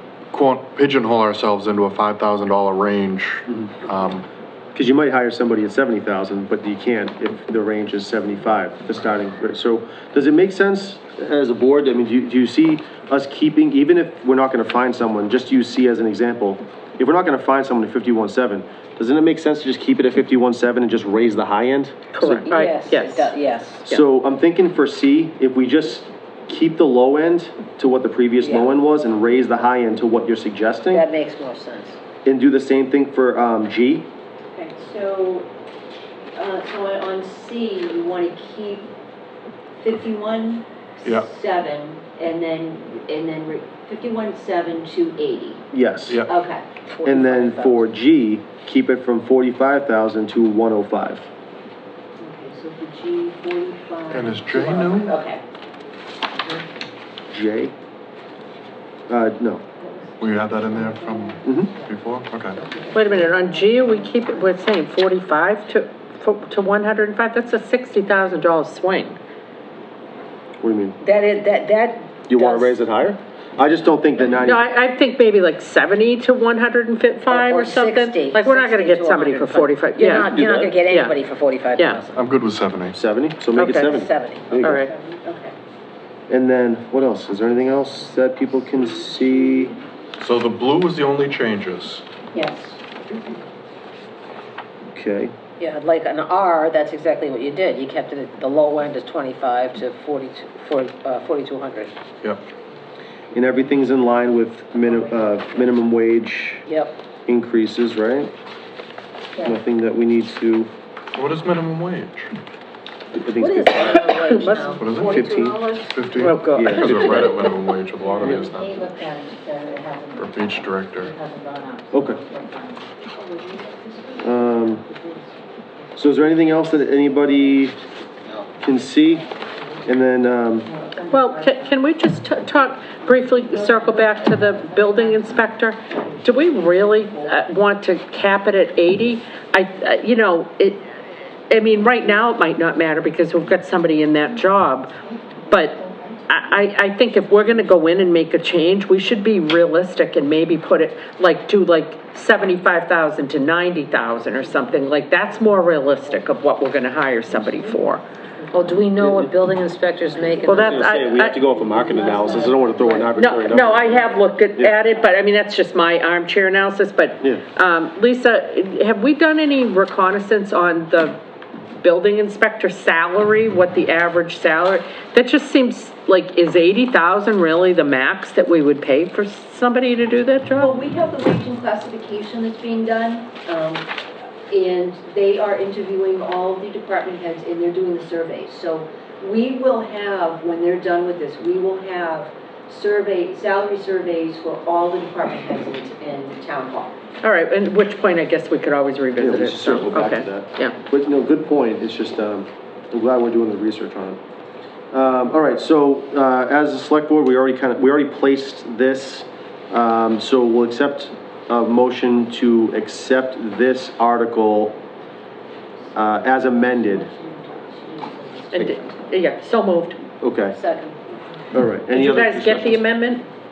quote pigeonhole ourselves into a five thousand dollar range. Um, Because you might hire somebody at seventy thousand, but you can't if the range is seventy-five, the starting, rate. so, does it make sense as a board, I mean, do you, do you see us keeping, even if we're not gonna find someone, just you see as an example, if we're not gonna find someone at fifty-one seven, doesn't it make sense to just keep it at fifty-one seven and just raise the high end? Correct. I- Yes, it does, yes. So I'm thinking for C, if we just keep the low end to what the previous low Yeah. end was and raise the high end to what you're suggesting, That makes more sense. and do the same thing for, um, G, Okay, so, uh, so on on C, you wanna keep fifty-one, Yeah. seven, and then, and then fifty-one, seven to eighty. yes. Yeah. Okay, And then for G, keep it from forty-five thousand to one oh five. okay, so for G, forty-five. And is J new? Okay. J? Uh, no. We had that in there from Mhm. before, okay. Wait a minute, on G, we keep, it. we're saying 45 to, fo- to 105, that's a $60,000 swing. What do you mean? That is, that, that. You wanna does- raise it higher? I just don't think that ninety, No, I, I think maybe like 70 to 105 Or- or or something. 60, Like, we're not gonna 60 get to somebody for 105. 45, You're yeah. not, you're not gonna get Yeah. anybody for forty-five thousand. I'm good with seventy. seventy, so make it Okay. seventy. Seventy. There you All go. right. Okay. And then, what else? Is there anything else that people can see? So the blue was the only changes. Yes. Okay, Yeah, like an R, that's exactly what you did. You kept it, at the low end is twenty-five to forty-two, for, uh, forty-two hundred. Yep. and everything's in line with minimum, uh, minimum wage Yep. increases, right? Yeah. Nothing that we need to, What is minimum wage? I think What is it's minimum wage Let's- now? What is it, fifteen. fifty? Oh, God. I think there's a red at minimum wage, a lot of it is not, looked at it together, it hasn't, for each director. hasn't gone up. Okay. Um, so is there anything else that anybody can see? And then, um, Well, can, can we just t- talk briefly, circle back to the building inspector? Do we really uh, want to cap it at 80? I, I- you know, it, I mean, right now, it might not matter because we've got somebody in that job, but I, I, I think if we're gonna go in and make a change, we should be realistic and maybe put it, like, do like 75,000 to 90,000 or something, like, that's more realistic of what we're gonna hire somebody for. Well, do we know what building inspectors make? and Well, not? that's, I. we have to I- go off a market analysis, I don't wanna throw an arbitrary No, number. no, I have looked at, Yeah. at it, but I mean, that's just my armchair analysis, but, Yeah. um, Lisa, have we done any reconnaissance on the building inspector salary, what the average salary? That just seems like, is eighty thousand really the max that we would pay for somebody to do that Well, job? we have the wage and classification that's being done, um, and they are interviewing all the department heads, and they're doing the surveys. So we will have, when they're done with this, we will have survey, salary surveys for all the department heads in, in the town hall. All right, and which point, I guess we could always Yeah, revisit we it. should circle back to Okay, that. Yeah, But, no, good point, it's just, um, I'm glad we're doing the research on it. Um, all right, so, uh, as a select board, we already kinda, we already placed this, um, so we'll accept a motion to accept this article, uh, as amended. and, yeah, so moved. Okay, Second. all right. Did you guys get the amendment?